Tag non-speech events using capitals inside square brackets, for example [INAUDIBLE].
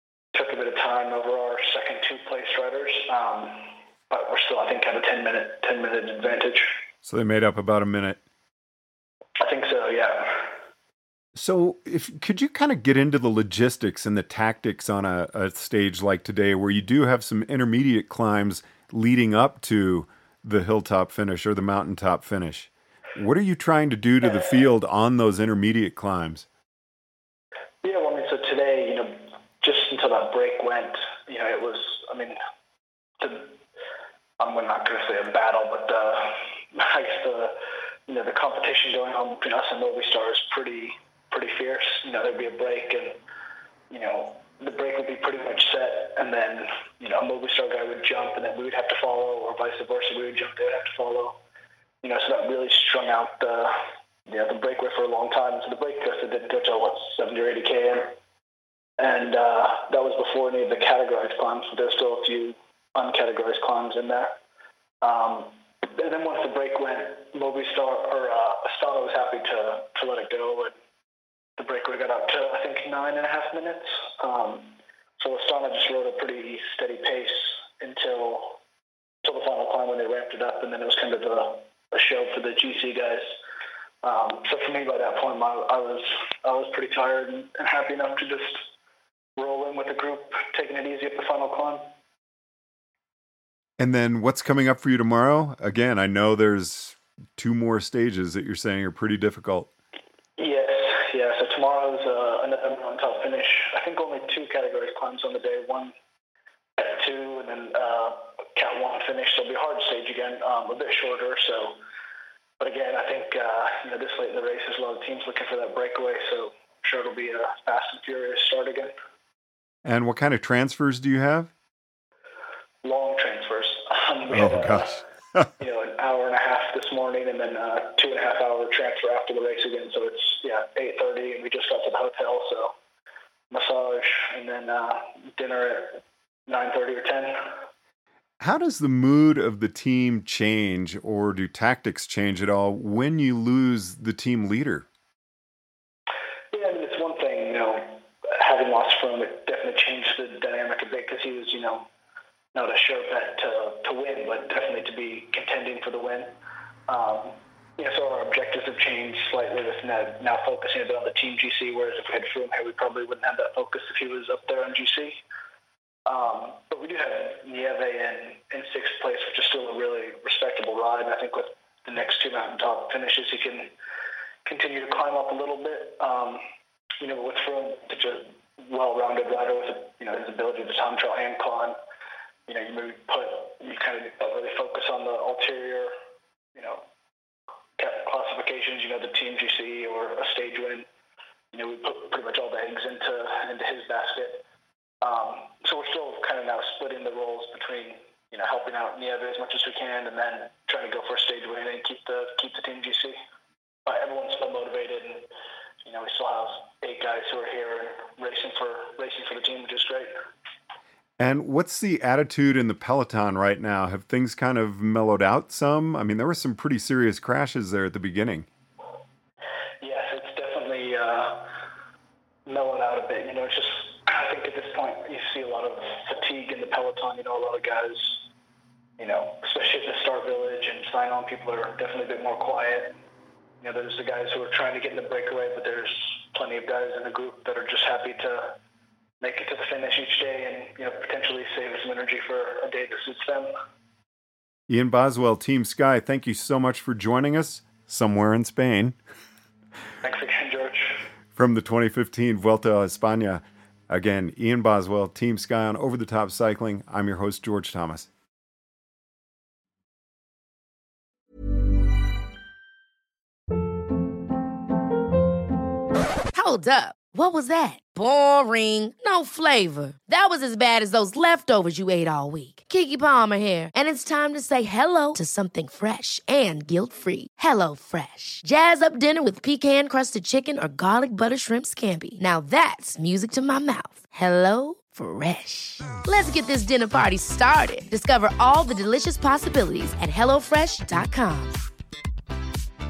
took a bit of time over our second two place riders, um, but we're still, I think, have a ten minute ten minute advantage. So they made up about a minute. I think so. Yeah. So, if could you kind of get into the logistics and the tactics on a, a stage like today, where you do have some intermediate climbs leading up to the hilltop finish or the mountaintop finish? What are you trying to do to the field uh, on those intermediate climbs? Yeah, well, I mean, so today, you know, just until that break went, you know, it was, I mean, the, I'm not going to say a battle, but the, [LAUGHS] I guess the, you know, the competition going on between us and Movistar is pretty, pretty fierce. You know, there'd be a break and, you know, the break would be pretty much set, and then, you know, a Movistar guy would jump, and then we would have to follow, or vice versa, we would jump, they would have to follow. You know, so that really strung out the, you know, the breakaway for a long time. So the break test didn't go till, what, 70 or 80 km and uh, that was before any of the categorized climbs. But there's still a few uncategorized climbs in there. Um, and then once the break went, Movistar or uh, Astana was happy to to let it go, and the breakaway got up to I think nine and a half minutes. Um, so Astana just rode a pretty steady pace until until the final climb when they ramped it up, and then it was kind of a, a show for the GC guys. Um, so for me, by that point, I, I was I was pretty tired and, and happy enough to just roll in with the group, taking it easy up the final climb. And then what's coming up for you tomorrow? Again, I know there's two more stages that you're saying are pretty difficult. Yes, yeah. So tomorrow's uh, another mountaintop finish. I think only two categories climbs on the day. One at two, and then uh, cat one finish. So it'll be a hard stage again, um, a bit shorter. So, but again, I think uh, you know this late in the race, there's a lot of teams looking for that breakaway. So I'm sure it'll be a fast and furious start again. And what kind of transfers do you have? Long transfers. Um, oh had, gosh. Uh, [LAUGHS] you know, an hour and a half this morning, and then uh, two and a half hour transfer after the race again. So it's yeah, eight thirty, and we just got to the hotel. So massage, and then uh, dinner at nine thirty or ten. How does the mood of the team change, or do tactics change at all when you lose the team leader? Yeah, I mean, it's one thing, you know, having lost Froome, it definitely changed the dynamic a bit because he was, you know, not a sure bet to, to win, but definitely to be contending for the win. Um, so our objectives have changed slightly with now, now focusing a bit on the team GC, whereas if we had Froome here, we probably wouldn't have that focus if he was up there on GC. Um, but we do have Nieve in, in sixth place, which is still a really respectable ride. I think with the next two mountaintop finishes, he can continue to climb up a little bit. Um, you know, with Froome, such a well-rounded rider with you know his ability to time trial and climb. You know, you maybe put you kind of really focus on the ulterior, you know, classifications. You know, the team GC or a stage win. You know, we put pretty much all the eggs into into his basket. Um, so we're still kind of now splitting the roles between you know helping out Nieve as much as we can, and then trying to go for a stage win and keep the keep the team GC. But everyone's still motivated, and you know we still have eight guys who are here and racing for racing for the team, which is great. And what's the attitude in the peloton right now? Have things kind of mellowed out some? I mean, there were some pretty serious crashes there at the beginning. Yes, it's definitely uh, mellowed out a bit. You know, it's just I think at this point you see a lot of fatigue in the peloton. You know, a lot of guys, you know, especially at the start village and sign on, people are definitely a bit more quiet. You know, there's the guys who are trying to get in the breakaway, but there's plenty of guys in the group that are just happy to make it to the finish each day and you know potentially save some energy for a day that suits them. Ian Boswell, Team Sky, thank you so much for joining us somewhere in Spain. Thanks again, George. From the 2015 Vuelta a España. Again, Ian Boswell, Team Sky on Over the Top Cycling. I'm your host, George Thomas. Hold up. What was that? Boring. No flavor. That was as bad as those leftovers you ate all week. Keke Palmer here, and it's time to say hello to something fresh and guilt-free. Hello Fresh. Jazz up dinner with pecan-crusted chicken or garlic butter shrimp scampi. Now that's music to my mouth. Hello Fresh. Let's get this dinner party started. Discover all the delicious possibilities at hellofresh.com.